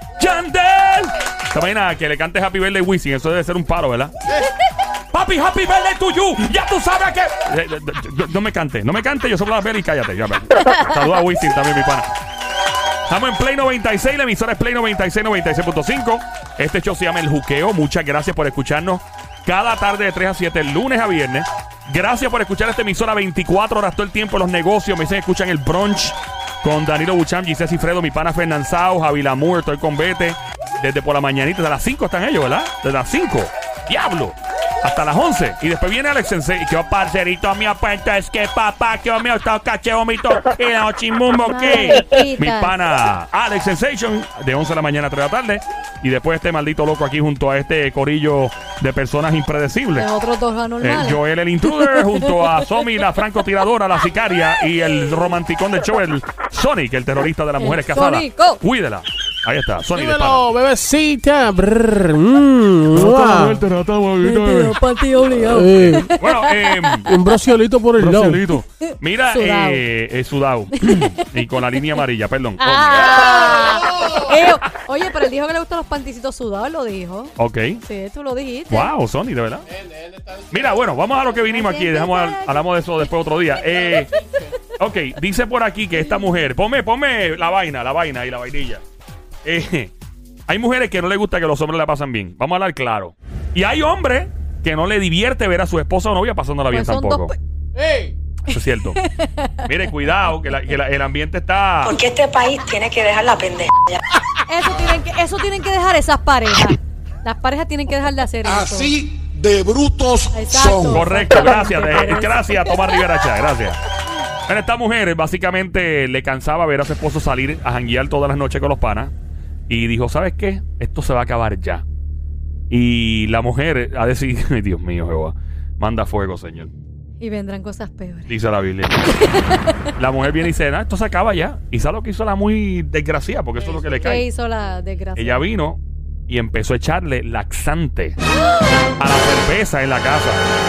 Yandel. ¡Yandel! ¿Te imaginas que le cantes Happy Birthday Wisin? Eso debe ser un paro, ¿verdad? Papi, happy birthday to you. Ya tú sabes que. Eh, eh, eh, no me cante, no me cante. Yo soy Blas Bell y cállate. Ya, Saluda a Wisin también, mi pana. Estamos en Play 96, la emisora es Play 96, 96.5. Este show se llama El Juqueo. Muchas gracias por escucharnos cada tarde de 3 a 7, lunes a viernes. Gracias por escuchar esta emisora 24 horas todo el tiempo, los negocios. Me dicen que escuchan el brunch con Danilo Buchan, Gisés Cifredo, mi pana Fernanzao, Javi Lamour, estoy con Bete. Desde por la mañanita, desde las 5 están ellos, ¿verdad? Desde las 5. ¡Diablo! Hasta las 11. Y después viene Alex Sensei. Y que va, parcerito mío, puente es que papá, que mío, está caché, vomito. Y la chimumbo, ¿qué? Mariquita. Mi pana Alex Sensation, de 11 de la mañana a 3 de la tarde. Y después este maldito loco aquí junto a este corillo de personas impredecibles. En otros dos anormales. Eh, Joel el intruder junto a Somi, la francotiradora, la sicaria y el romanticón del show, el Sonic, el terrorista de las El mujeres casadas. Sonico. Cuídela. Ahí está, Sonic de pana. Dímelo, bebecita. Brr, mm, mua. Metido pa'l tío obligado. Eh, Bueno, eh, un brociolito por el lado. Brasilito. Mira, Sudao. eh, eh, sudado. y con la línea amarilla, perdón. Ah. Eh, oye, pero él dijo que le gustan los panticitos sudados, lo dijo. Ok. Sí, tú lo dijiste. Wow, Sony, de verdad. Mira, bueno, vamos a lo que vinimos aquí. Dejamos, hablamos de eso después otro día. Eh, ok, dice por aquí que esta mujer, ponme, ponme la vaina, la vaina y la vainilla. Eh, hay mujeres que no les gusta que los hombres la pasan bien. Vamos a hablar claro. Y hay hombres que no le divierte ver a su esposa o novia pasándola bien Pues son tampoco. dos pe- ¡Ey! Eso es cierto. Mire, cuidado, que, la- que la- el ambiente está. Porque este país tiene que dejar la pendeja. ya. Ah, Eso tienen, que, eso tienen que dejar esas parejas. Las parejas tienen que dejar de hacer Ah, eso. Así de brutos Exacto. son. Correcto, gracias. eh, gracias, Tomás Rivera Chá, gracias. Bueno, esta mujer básicamente le cansaba ver a su esposo salir a janguear todas las noches con los panas y dijo, ¿sabes qué? Esto se va a acabar ya. Y la mujer ha decidido, ay Dios mío, Jehová, manda fuego, Señor, Y vendrán cosas peores. dice la Biblia. la mujer viene y dice, "Nah, esto se acaba ya. Y sabe lo que hizo la muy desgraciada, porque eso es lo que le ¿Qué cae. hizo la desgracia? Ella vino y empezó a echarle laxante a la cerveza en la casa.